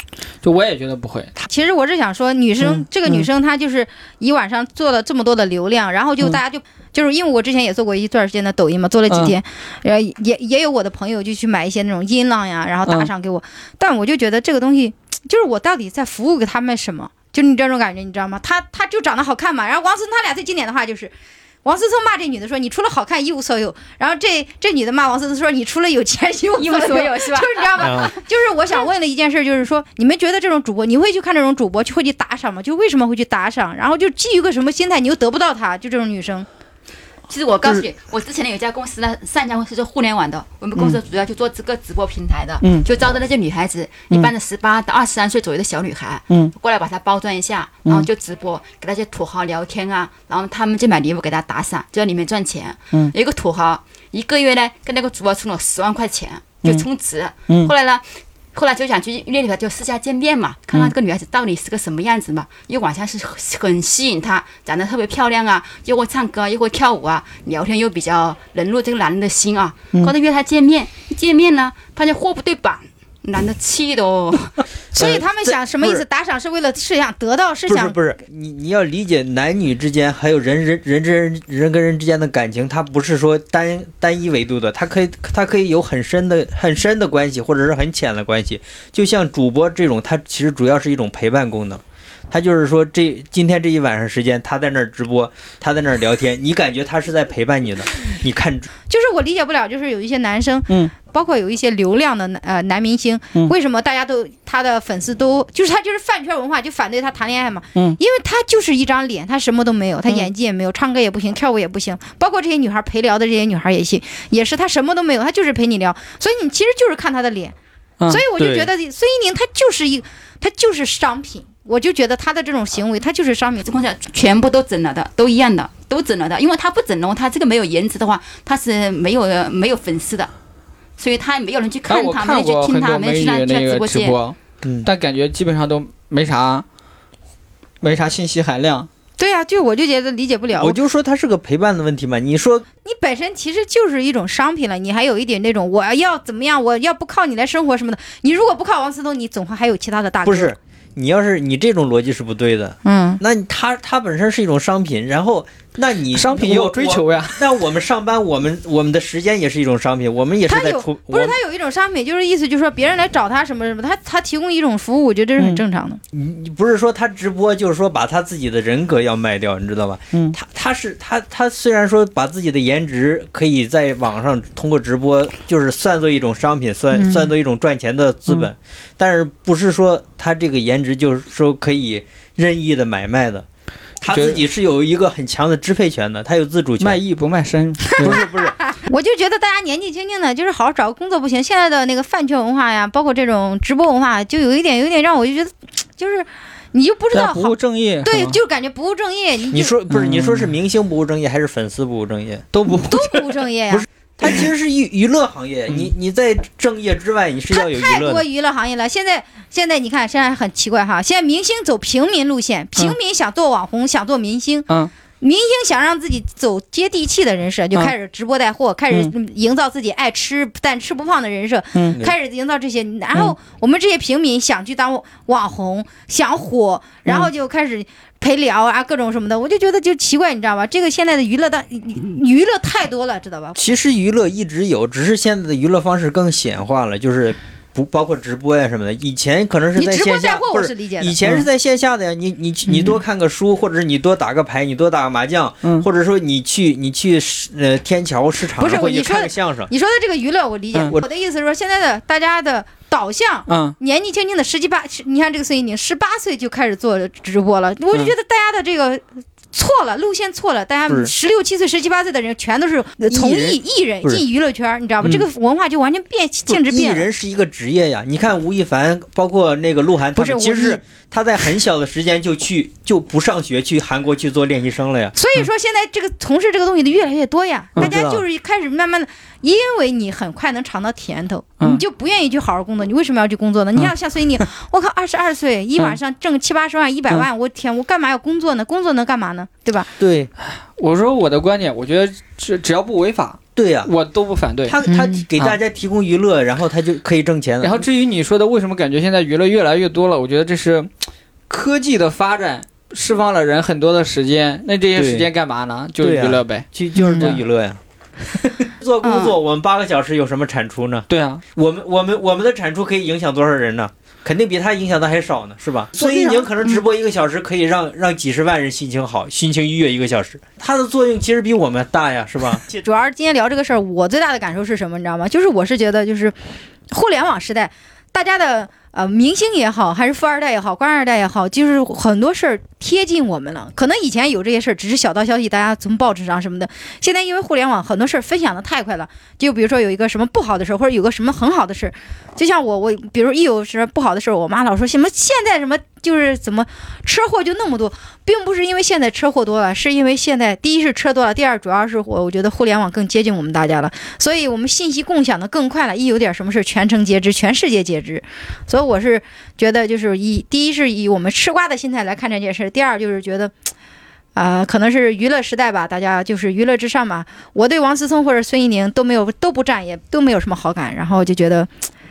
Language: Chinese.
就我也觉得不会， 其实我是想说，女生、嗯这个女生她就是一晚上做了这么多的流量，然后就嗯大家就、就是因为我之前也做过一段时间的抖音嘛，做了几天，然后也也有我的朋友就去买一些那种音浪呀，然后嗯打赏给我，但我就觉得这个东西就是我到底在服务给他们什么？就是你这种感觉，你知道吗？她她就长得好看嘛，然后王思聪他俩最经典的话就是。王思聪骂这女的说：“你除了好看一无所有。”然后这这女的骂王思聪说：“你除了有钱一无 一无所所有。”有是吧就？是你知道吗？啊，就是我想问的一件事，就是说，你们觉得这种主播，你会去看这种主播去会去打赏吗？就为什么会去打赏？然后就基于个什么心态，你又得不到他，就这种女生，其实我告诉你，我之前有一家公司呢，上一家公司是互联网的，我们公司主要就做这个直播平台的，嗯就招的那些女孩子，一般的十八到二十三岁左右的小女孩，嗯，过来把她包装一下，然后就直播，给那些土豪聊天啊，然后他们就买礼物给她打赏，就在里面赚钱，嗯，嗯有一个土豪一个月呢跟那个主播充了十万块钱，就充值，后来呢，后来就想去约女孩，就私下见面嘛，看看这个女孩子到底是个什么样子嘛。因为晚上是很吸引他，长得特别漂亮啊，又会唱歌，又会跳舞啊，聊天又比较能入这个男人的心啊。后来约她见面，一见面呢，发现货不对版，男的气的哦，所以他们呃这想什么意不思？是打赏是为了是想得到，是不是想不是，你你要理解男女之间，还有人人人之人人跟人之间的感情，它不是说单单一维度的，它可以它可以有很深的很深的关系，或者是很浅的关系。就像主播这种，它其实主要是一种陪伴功能。他就是说这，今天这一晚上时间，他在那儿直播，他在那儿聊天，你感觉他是在陪伴你的。你看，就是我理解不了，就是有一些男生，嗯，包括有一些流量的呃男明星，嗯为什么大家都他的粉丝都就是他就是饭圈文化就反对他谈恋爱嘛？嗯因为他就是一张脸，他什么都没有，他演技也没有，唱歌也不行，跳舞也不行，包括这些女孩陪聊的这些女孩也行，也是他什么都没有，他就是陪你聊，所以你其实就是看他的脸，嗯所以我就对觉得孙一宁他就是一他就是商品。我就觉得他的这种行为，他就是商品这。空姐全部都整了的，都一样的，都整了的。因为他不整容，他这个没有颜值的话，他是没有没有粉丝的，所以他没有人去但看我他，没看人去过听很他，多没人美去女他他那直个播直间。播，嗯，但感觉基本上都没啥，没啥信息含量。对呀、就我就觉得理解不了。我就说他是个陪伴的问题嘛。你说你本身其实就是一种商品了，你还有一点那种我要怎么样，我要不靠你来生活什么的。你如果不靠王思聪，你总会还有其他的大哥。不是，，你要是你这种逻辑是不对的。嗯，那你它它本身是一种商品，然后那你商品也有追。我我求呀，那我们上班，我们我们的时间也是一种商品，我们也是他在有出不是我他有一种商品，就是意思就是说别人来找他什么什么，他他提供一种服务，我觉得这是嗯很正常的。你你不是说他直播，就是说把他自己的人格要卖掉，你知道吧？嗯他他是他他虽然说把自己的颜值可以在网上通过直播，就是算作一种商品，算、嗯算作一种赚钱的资嗯本，但是不是说他这个颜值就是说可以任意的买卖的，他觉得自己是有一个很强的支配权的，他有自主权。卖艺不卖身。不是不是，我就觉得大家年纪轻轻的，就是好好找个工作不行。现在的那个饭圈文化呀，包括这种直播文化，就有一点有一点让我就觉得，就是你就不知道但不好务，正业，对是，吗就感觉不务正业，你 你就说不是？嗯你说是明星不务正业，还是粉丝不务 正业？都不都不务正业呀、不是它其实是娱娱乐行业，嗯你你在正业之外，你是要有娱太乐多的。娱乐行业了。现在现在你看，现在很奇怪哈，现在明星走平民路嗯线，平民想做网红，想做明星，嗯，明星想让自己走接地气的人设，就嗯开始直播带货，开始营造自己爱吃但吃不胖的人设，嗯开始营造这些。然后我们这些平民想去当网红，想火，嗯然后就开始。陪聊啊，各种什么的，我就觉得就奇怪，你知道吧？这个现在的娱乐当娱乐太多了，知道吧？其实娱乐一直有，只是现在的娱乐方式更显化了，就是不包括直播呀什么的。以前可能是你在直播线带下，货不我是是理解的嗯以，前是在线下的呀。你你去你多看个书，或者是你多打个牌，你多打个麻将，嗯或者说你去你去市呃天桥市场，不是然后你你说看个相声。你说的这个娱乐我理解，嗯我的意思是说，现在的大家的导向，嗯，年纪轻轻的十七八，你看这个孙一宁十八岁就开始做直播了，我就觉得大家的这个。错了，路线错了。大不家嗯是十六七岁、十七八岁的人，全都是从艺艺人不是进娱乐圈，你知道吗？嗯这个文化就完全变，性质艺变了。人是一个职业呀，你看吴亦凡，包括那个鹿晗，他不是们我其实你是他在很小的时间就去就不上学，去韩国去做练习生了呀。所以说，现在这个从事这个东西的越来越多呀，嗯大家知道就是开始慢慢的，因为你很快能尝到甜头，嗯你就不愿意去好好工作。你为什么要去工作呢？嗯你像像孙一宁，我靠，二十二岁一晚上挣七八十万、一百万，我天，我干嘛要工作呢？工作能干嘛呢？对吧？对我说我的观点，我觉得只只要不违法，对呀、我都不反对。他他嗯给大家提供娱乐，然后他就可以挣钱了。然后至于你说的为什么感觉现在娱乐越来越多了，我觉得这是科技的发展释放了人很多的时间，那这些对时间干嘛呢？就是对啊娱乐呗。就就是做啊嗯娱乐呀。 做工嗯作，我们八个小时有什么产出呢？对啊，我们我们我们的产出可以影响多少人呢？肯定比他影响的还少呢，是吧？所孙以一啊宁可嗯能直播一个小时，可以让让几十万人心情好，心情愉悦一个小时，它的作用其实比我们大呀，是吧？主要是今天聊这个事儿，我最大的感受是什么？你知道吗？就是我是觉得，就是互联网时代，大家的呃，明星也好，还是富二代也好，官二代也好，就是很多事儿贴近我们了。可能以前有这些事儿，只是小道消息，大家从报纸上什么的。现在因为互联网，很多事儿分享的太快了。就比如说有一个什么不好的事儿，或者有个什么很好的事儿，就像我，我比如一有什么不好的事儿，我妈老说什么现在什么就是怎么车祸就那么多，并不是因为现在车祸多了，是因为现在第一是车多了，第二主要是我我觉得互联网更接近我们大家了，所以我们信息共享的更快了，一有点什么事儿全城皆知，全世界皆知。所以我是觉得，就是以第一是以我们吃瓜的心态来看这件事，第二就是觉得，啊、可能是娱乐时代吧，大家就是娱乐至上嘛。我对王思聪或者孙一宁都没有都不占，也都没有什么好感，然后就觉得，